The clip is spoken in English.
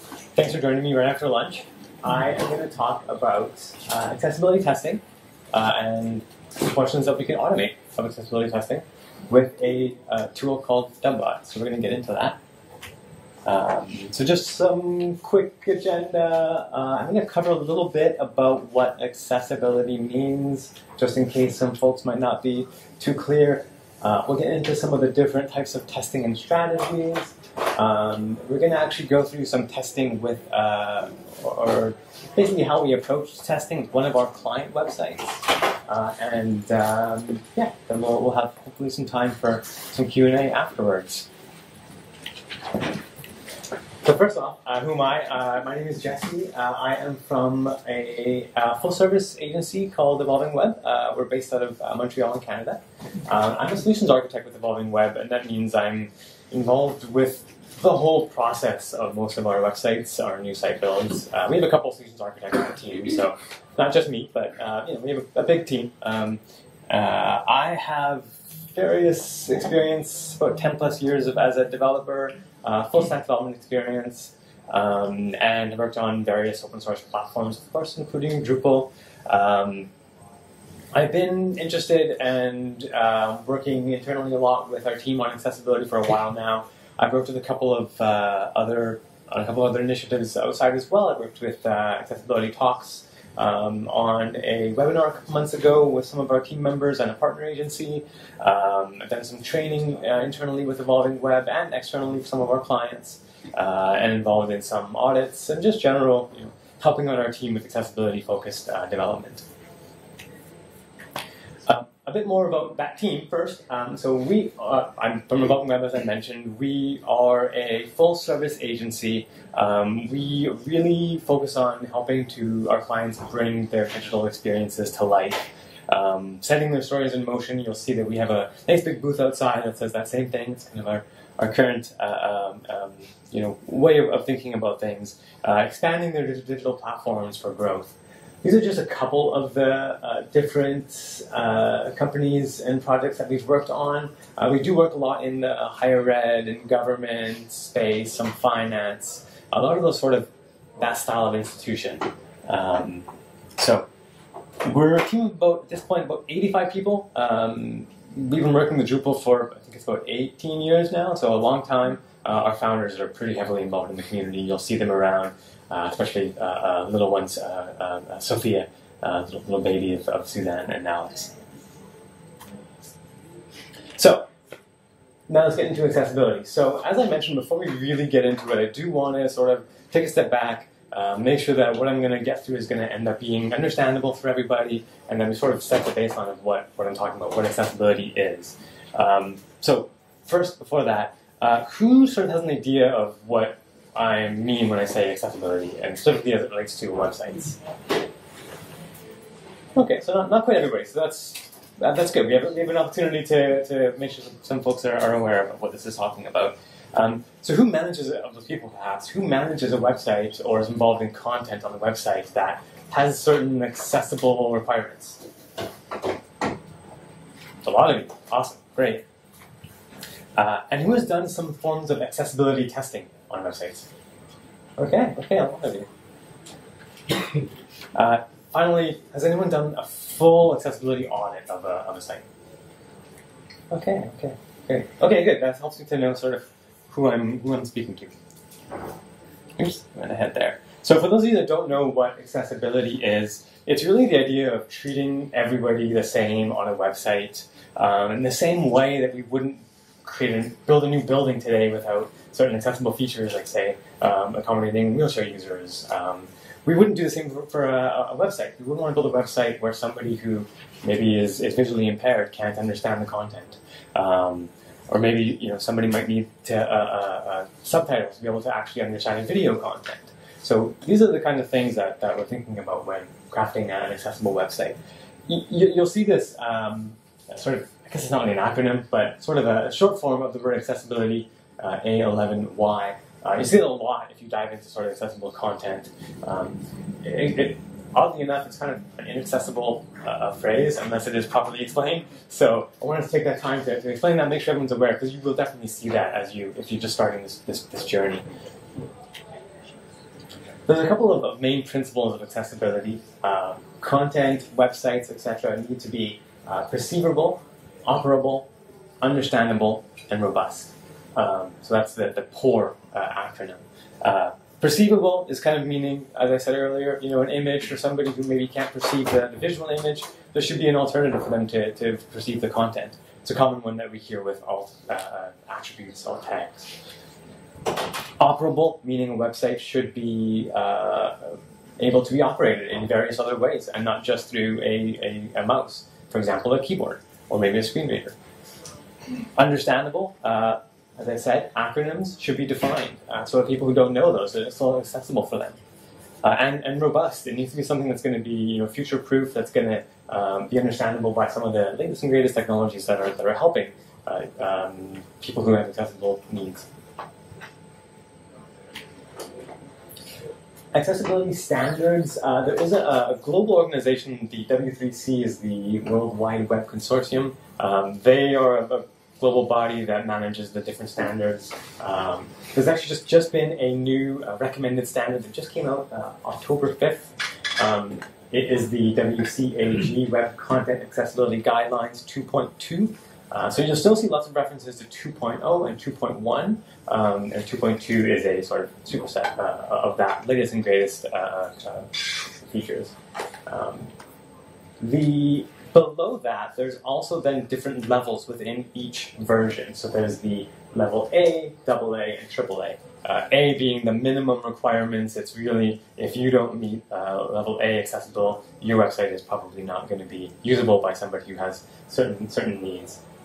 thanks for joining me right after lunch. I am going to talk about uh, accessibility testing uh, and questions that we can automate of accessibility testing with a uh, tool called DubBot. So we're going to get into that. Um, so just some quick agenda. Uh, I'm going to cover a little bit about what accessibility means, just in case some folks might not be too clear. Uh, we'll get into some of the different types of testing and strategies. Um, we're going to actually go through some testing with, uh, or basically how we approach testing one of our client websites. Uh, and um, yeah, then we'll, we'll have hopefully some time for some Q&A afterwards. So first off, uh, who am I? Uh, my name is Jesse. Uh, I am from a, a full-service agency called Evolving Web. Uh, we're based out of uh, Montreal in Canada. Uh, I'm a solutions architect with Evolving Web, and that means I'm involved with the whole process of most of our websites, our new site builds. we have a couple solutions architects on the team, so not just me, but you know, we have a, a big team. Um, I have various experience, about 10 plus years of, as a developer, uh, full stack development experience, um, and worked on various open source platforms, of course, including Drupal. Um, I've been interested and uh, working internally a lot with our team on accessibility for a while now. I've worked with a couple of uh, other on a couple of other initiatives outside as well. I've worked with uh, accessibility talks um, on a webinar a couple months ago with some of our team members and a partner agency. Um, I've done some training uh, internally with Evolving Web and externally with some of our clients, uh, and involved in some audits and just general, you know, helping on our team with accessibility-focused uh, development a bit more about that team first. Um, so we, uh, I'm from Evolving Web, as I mentioned. We are a full-service agency. Um, we really focus on helping to our clients bring their digital experiences to life. Um, setting their stories in motion, you'll see that we have a nice big booth outside that says that same thing. It's kind of our, our current uh, um, um, you know, way of, of thinking about things. Uh, expanding their digital platforms for growth. These are just a couple of the uh, different uh, companies and projects that we've worked on. Uh, we do work a lot in the higher ed and government space, some finance, a lot of those sort of that style of institution. Um, so we're a team of about, at this point, about 85 people. Um, we've been working with Drupal for, I think it's about 18 years now, so a long time. Uh, our founders are pretty heavily involved in the community. You'll see them around especially uh, uh, little ones, Sophia, little, little, baby of, of Suzanne and Alex. So, now let's get into accessibility. So, as I mentioned before we really get into it, I do want to sort of take a step back, uh, make sure that what I'm going to get through is going to end up being understandable for everybody, and then we sort of set the baseline of what, what I'm talking about, what accessibility is. Um, so, first, before that, uh, who sort of has an idea of what I mean when I say accessibility, and specifically as it relates to websites. Okay, so not, not quite everybody. So that's that, that's good. We have, we have an opportunity to, to make sure some folks are, are aware of what this is talking about. Um, so who manages of those people perhaps? Who manages a website or is involved in content on the website that has certain accessible requirements? A lot of you. Awesome. Great. Uh, and who has done some forms of accessibility testing on websites. Okay, okay, a lot of you. uh, finally, has anyone done a full accessibility audit of a, of a site? Okay, okay, okay, okay, good. That helps me to know sort of who I'm who I'm speaking to. Oops, went ahead there. So for those of you that don't know what accessibility is, it's really the idea of treating everybody the same on a website um, in the same way that we wouldn't create and build a new building today without certain accessible features, like say um, accommodating wheelchair users. Um, we wouldn't do the same for, for a, a, website. We wouldn't want to build a website where somebody who maybe is, is visually impaired can't understand the content. Um, or maybe you know somebody might need to, uh, uh, uh, subtitles to be able to actually understand video content. So these are the kind of things that, that we're thinking about when crafting an accessible website. You, will see this um, sort of I guess it's not an acronym, but sort of a short form of the word accessibility, uh, A11Y. Uh, you see it a lot if you dive into sort of accessible content. Um, it, it, oddly enough, it's kind of an inaccessible uh, phrase unless it is properly explained. So I wanted to take that time to, to explain that, make sure everyone's aware, because you will definitely see that as you if you're just starting this, this, this journey. There's a couple of, of main principles of accessibility. Um, content, websites, etc., need to be uh, perceivable, operable, understandable, and robust. Um, so that's the, the POUR uh, acronym. Uh, perceivable is kind of meaning, as I said earlier, you know, an image for somebody who maybe can't perceive the, the visual image, there should be an alternative for them to, to perceive the content. It's a common one that we hear with alt uh, attributes, alt tags. Operable, meaning a website should be uh, able to be operated in various other ways and not just through a, a, a mouse, for example, a keyboard or maybe a screen reader. Understandable, uh, as I said, acronyms should be defined uh, so people who don't know those, it's all accessible for them. Uh, and, and robust, it needs to be something that's going to be you know, future proof, that's going to um, be understandable by some of the latest and greatest technologies that are, that are helping uh, um, people who have accessible needs. Accessibility standards. Uh, there is a, a, global organization, the W3C is the World Wide Web Consortium. Um, they are a, a, global body that manages the different standards. Um, there's actually just, just been a new uh, recommended standard that just came out uh, October 5th. Um, it is the WCAG Web Content Accessibility Guidelines 2.2. Uh, so you'll still see lots of references to 2.0 and 2.1, um, and 2.2 is a sort of superset uh, of that latest and greatest uh, uh features. Um, the below that, there's also then different levels within each version. So there's the level A, double A, and triple A. Uh, a being the minimum requirements. It's really, if you don't meet uh, level A accessible, your website is probably not going to be usable by somebody who has certain certain needs.